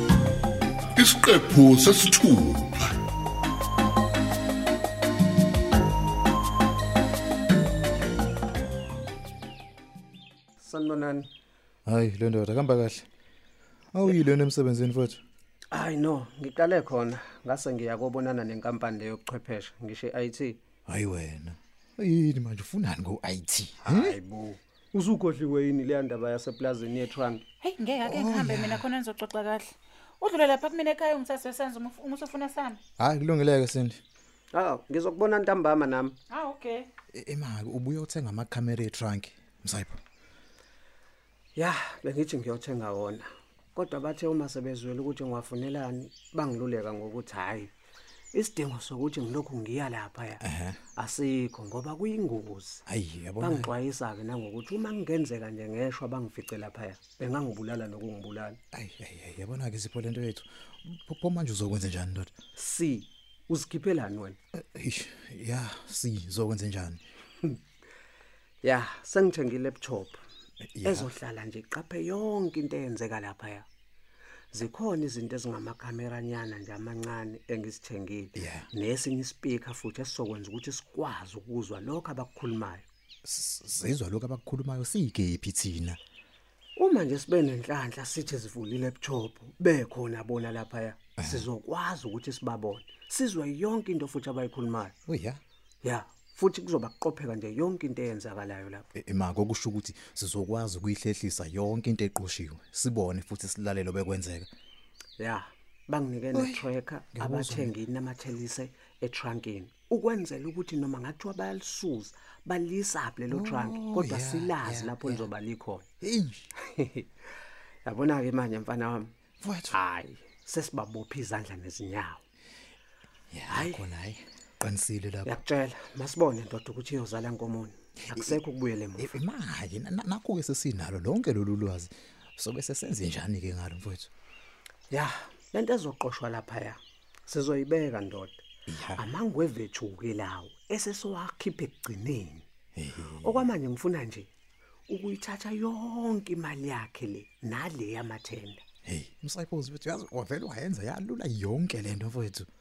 isiqephu sesithupha sanibonani hayi le ndoda kuhamba kahle awuyilona emsebenzini mfowethu hayi no ngiqale khona ngase ngiyakubonana nenkampani leyo yobuchwepheshe ngisho i-IT hayi wena yini manje ufunani ngo-it hayi bo usugodliwe yini leya ndaba yaseplazini yetrunk Hey ngeke ake ngihambe mina khona nizoxoxa kahle. Udlule lapha kumina ekhaya umthathe senze uma usufuna sami. hayi kulungileke sindi aw ngizokubona ntambama nami Ah okay. emaki E, ubuye uthenga amakhamera etrunk msayipho ya bengithi ngiyothenga wona kodwa bathe uma sebezwele ukuthi ngiwafunelani bangiluleka ngokuthi hhayi isidingo sokuthi ngilokhu ngiya laphaya asikho ngoba kuyingozi hayi yabona bangixwayisa-ke nangokuthi uma kungenzeka nje ngeshwa bangifice laphaya bengangibulala nokungibulala hayi hayi hayi, yabona ke sipho lento yethu Pho- pho manje uzokwenza njani ndoda si uzikhiphelani wena Eh, ish, ya si uzokwenza njani ya sengithenge i-laptop ya. ezohlala nje iqaphe yonke into eyenzeka laphaya zikhona izinto ezingamakhameranyana nje amancane engizithengile Ya. nesinye ispeaker futhi esizokwenza ukuthi sikwazi ukuzwa lokho abakukhulumayo S- sizwa lokhu abakukhulumayo siyigephi thina uma nje sibe nenhlanhla sithi sivule i-laptop bekhona bona laphaya sizokwazi ukuthi sibabone sizwe yonke into futhi abayikhulumayo oya ya futhi kuzoba kuqopheka nje yonke into eyenzakalayo lapha emaki e, okusho ukuthi sizokwazi ukuyihlehlisa yonke into eqoshiwe sibone futhi silalele obekwenzeka ya banginike netracker ngiyakuzwa abathengi namathelise etrunkini ukwenzela ukuthi noma ngathiwa bayalisuza balisaphi lelo trunk kodwa Oh, ya, silazi ya, lapho lizoba likhona eyi yabona-ke manje mfana wami mfowethu hhayi sesibabophe izandla nezinyawo hayi khona hayi qinisile lapho uyakutshela masibone ndoda ukuthi iyozala nkomoni akusekho ukubuyela Eh, emuva imali nakho ke sesinalo lonke lolu lwazi sobe sesenze njani ke ngalo mfowethu ya lento ezoqoshwa laphaya sizoyibeka ndoda Ya. amangwevethuke lawo esesowakhipha ekugcineni okwamanje ngifuna nje ukuyithatha yonke imali yakhe le nale yamathenda hey umsayiphozi wethu yazi wavele wayenza yalula yonke lento mfowethu